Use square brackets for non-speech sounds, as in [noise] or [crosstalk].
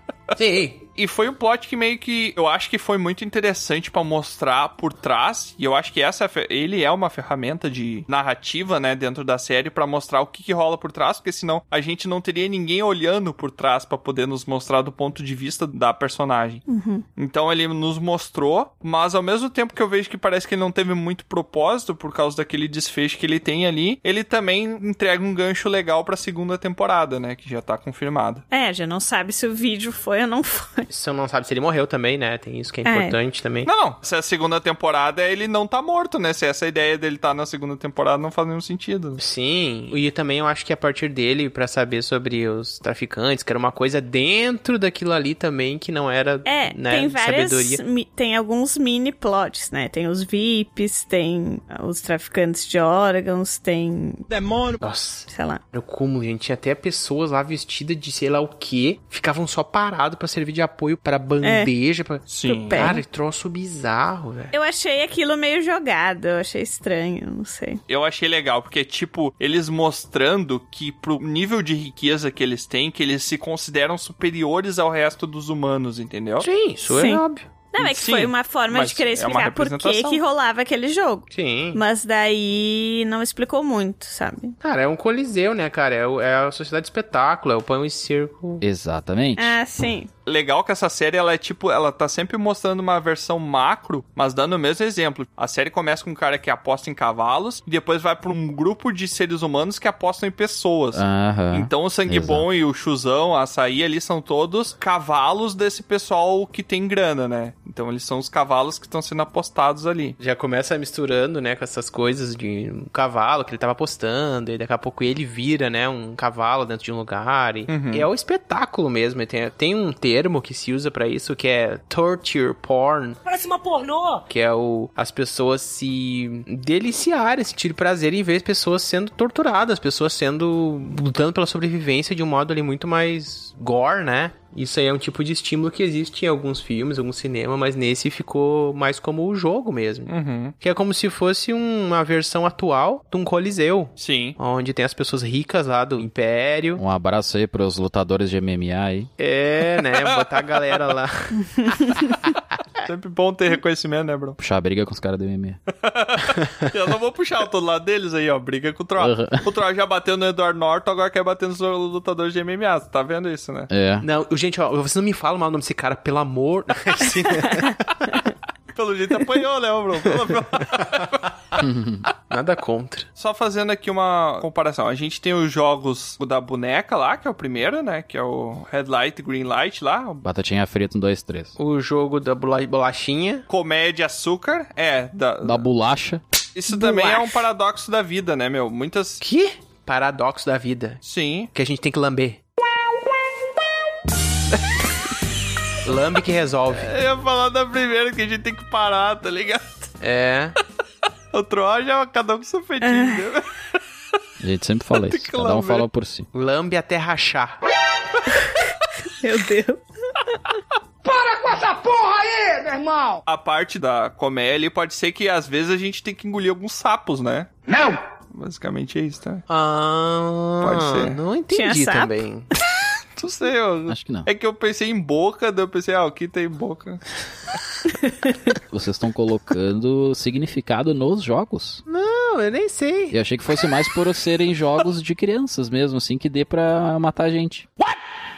Sim. E foi um plot que meio que eu acho que foi muito interessante pra mostrar por trás, e eu acho que essa fe- ele é uma ferramenta de narrativa, né, dentro da série pra mostrar o que, que rola por trás, porque senão a gente não teria ninguém olhando por trás pra poder nos mostrar do ponto de vista da personagem. Uhum. Então ele nos mostrou, mas ao mesmo tempo que eu vejo que parece que ele não teve muito propósito por causa daquele desfecho que ele tem ali, ele também entrega um gancho legal pra segunda temporada, né, que já tá confirmada. É, já não sabe se o vídeo foi ou não foi. Você não sabe se ele morreu também, né? Tem isso que é É. importante também. Não, não. Se é a segunda temporada, ele não tá morto, né? Se essa ideia dele tá na segunda temporada, não faz nenhum sentido. né? Sim, e também eu acho que a partir dele, pra saber sobre os traficantes, que era uma coisa dentro daquilo ali também que não era É, né, tem várias. sabedoria. mi- tem alguns mini plots, né? Tem os VIPs, tem ah, os traficantes de órgãos, tem. Demônio! Nossa, sei lá. Era o cúmulo, gente. Tinha até pessoas lá vestidas de sei lá o que, ficavam só parados pra servir de apoio pra bandeja. Pra... Sim. Cara, que troço bizarro, velho. Eu achei aquilo meio jogado, eu achei estranho, não sei. Eu achei legal, porque, tipo, eles mostrando que pro nível de riqueza que eles têm, que eles se consideram superiores ao resto dos humanos, entendeu? Sim, isso é Sim. óbvio. Não, é que Sim, foi uma forma mas de querer é uma explicar por que, representação. que rolava aquele jogo. Sim. Mas daí não explicou muito, sabe? Cara, é um coliseu, né, cara? É, o- é a sociedade de espetáculo, é o pão e circo. Exatamente. Ah, sim. Legal que essa série, ela é tipo, ela tá sempre mostrando uma versão macro, mas dando o mesmo exemplo. A série começa com um cara que aposta em cavalos, e depois vai pra um grupo de seres humanos que apostam em pessoas. Aham. Então o Tá. Sangue Exato. Bom e o Chuzão, a Açaí ali são todos cavalos desse pessoal que tem grana, né? Então eles são os cavalos que estão sendo apostados ali. Já começa misturando, né, com essas coisas de um cavalo que ele tava apostando, e daqui a pouco ele vira, né, um cavalo dentro de um lugar. E, Uhum. e é o espetáculo mesmo. e Tem, tem um termo que se usa pra isso que é torture porn, Parece uma pornô! que é o as pessoas se deliciarem, sentir prazer em ver as pessoas sendo torturadas, pessoas sendo lutando pela sobrevivência de um modo ali muito mais gore, né? Isso aí é um tipo de estímulo que existe em alguns filmes, algum cinema, mas nesse ficou mais como o jogo mesmo. Uhum. Que é como se fosse um- uma versão atual de um coliseu. Sim. Onde tem as pessoas ricas lá do império. Um abraço aí pros lutadores de MMA aí. É, né? Botar a galera lá. Sempre bom ter reconhecimento, né, bro? Puxar a briga com os caras do MMA. [laughs] Eu não vou puxar o todo lado deles aí, ó. Briga com o Troll. O Troll já bateu no Edward Norton, agora quer bater nos lutadores de MMA. Você tá vendo isso, né? É. Não, gente, ó, vocês não me falam mal o nome desse cara, pelo amor. [laughs] Pelo jeito apanhou, né, bro? Pelo- pelo- [laughs] Nada contra. Só fazendo aqui uma comparação. A gente tem os jogos da boneca lá, que é o primeiro, né? Que é o Red Light, Green Light lá. Batatinha frita, um, dois, três. O jogo da bola- bolachinha. Comédia Açúcar. É, da... Da bolacha. Isso também é um Bolacha. paradoxo da vida, né, meu? Muitas... Que? Paradoxo da vida. Sim. Que a gente tem que lamber. Lambe que resolve. Eu ia falar da primeira, que a gente tem que parar, tá ligado? [laughs] É. O Troll já é cada um com seu feitinho, né? A gente sempre [laughs] fala isso. Cada um lamber. fala por si. Lambe até rachar. Meu Deus. Para com essa porra aí, meu irmão! A parte da colmeia ali pode ser que às vezes a gente tem que engolir alguns sapos, né? Não! Basicamente é isso, tá? Ah, Pode ser. não Tinha entendi sapo? também. Não sei, eu... Acho que não. É que eu pensei em boca, daí eu pensei, ah, o que tem boca? Vocês estão colocando [laughs] significado nos jogos. Não, eu nem sei. Eu achei que fosse mais por serem jogos de crianças mesmo, assim, que dê pra matar a gente.